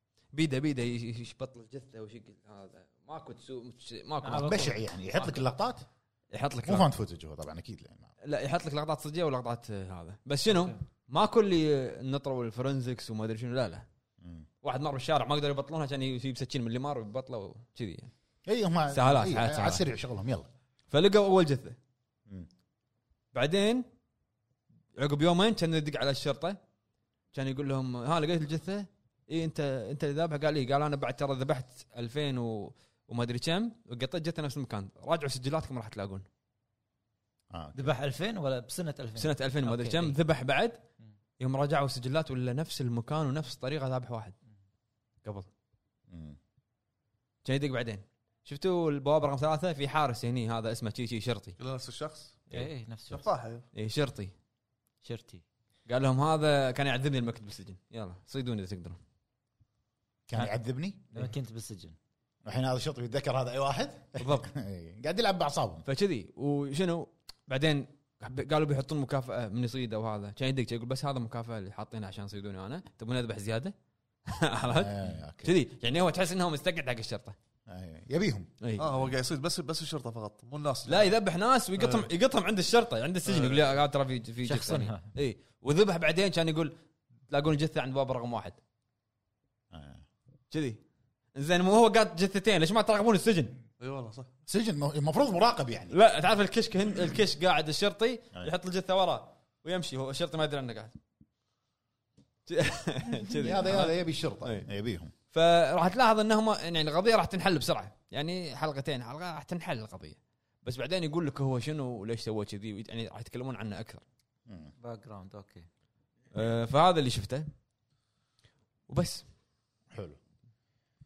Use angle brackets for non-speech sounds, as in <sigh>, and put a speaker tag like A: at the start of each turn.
A: بيده بيده يش- يشبط الجثه وشكل هذا ماكو تسو
B: على
A: ماكو
B: طول.
C: بشع يعني يحط لك اللقطات
A: يحط لك
C: مو
A: لقطة.
C: فان فوتج هو طبعا اكيد لأن-
A: لا يحط لك لقطات صجيه ولقطات آه، هذا بس شنو؟
B: أوكي.
A: ماكو اللي النطره والفرنزكس وما ادري شنو لا لا
C: مم.
A: واحد مر بالشارع ما قدروا يبطلونها كان يجيب سكين من اللي مار ويبطله وكذي يعني.
C: اي إيه، هم
A: سهالات،
C: إي،
A: سهالات،
C: على
A: سهالات.
C: السريع شغلهم يلا
A: فلقوا اول جثه
C: مم.
A: بعدين عقب يومين كان يدق على الشرطه كان يقول لهم ها لقيت "إيه، الجثه اي انت انت اللي ذابحها قال لي قال انا بعد ترى ذبحت 2000 و... وما ادري كم وقطيت جثه نفس المكان راجعوا سجلاتكم راح تلاقون
C: آه.
B: ذبح 2000 ولا بسنه 2000
A: سنه 2000 ما ادري
B: أوكي. إيه.
A: كم ذبح بعد
B: مم.
A: يوم راجعوا سجلات ولا نفس المكان ونفس الطريقه ذابح واحد قبل
C: مم.
A: كان يدق بعدين شفتوا البوابه رقم ثلاثه في حارس هني هذا اسمه شي شي شرطي
D: كله نفس الشخص يعني.
B: اي إيه، نفس الشخص.
D: شفاحه
A: اي شرطي
B: شرتي
A: قال لهم هذا كان يعذبني المكتب بالسجن يلا صيدوني اذا تقدرون
C: كان يعذبني
B: لما كنت بالسجن
C: الحين هذا شرطي يتذكر هذا اي واحد
A: بالضبط
C: <laughs> إي، قاعد يلعب باعصابهم
A: فكذي وشنو بعدين قالوا بيحطون مكافاه من يصيده وهذا كان يدق يقول بس هذا مكافاه اللي حاطينها عشان يصيدوني انا تبون اذبح زياده <laughs> عرفت؟
C: إي، اوكي
A: كذي يعني هو تحس انه هو مستقعد حق الشرطه
C: إي، إيه، يبيهم
A: اي
D: اه هو قاعد يصيد بس بس الشرطه فقط مو الناس
A: إيه. لا يذبح ناس ويقطهم
D: آه.
A: يقطهم عند الشرطه عند السجن
D: آه.
A: يقول يا قاعد ترى في في جثة هنا.
B: شخصنها
A: اي وذبح بعدين كان يقول تلاقون جثه عند باب رقم واحد
C: آه.
A: كذي زين مو هو قاط جثتين ليش ما تراقبون السجن؟
D: اي والله صح
C: سجن مو- المفروض مراقب يعني
A: لا تعرف الكشك هن... الكش قاعد الشرطي
C: أي.
A: يحط الجثه وراه ويمشي هو الشرطي ما يدري انه قاعد <laughs> كذي
C: هذا هذا يبي الشرطه
A: إي.
C: يبيهم
A: فراح تلاحظ انهم يعني القضيه راح تنحل بسرعه يعني حلقتين حلقه راح تنحل القضيه بس بعدين يقول لك هو شنو وليش سوى كذي يعني راح يتكلمون عنه اكثر
C: مم.
B: باك جراوند اوكي
A: آه، فهذا اللي شفته وبس
C: حلو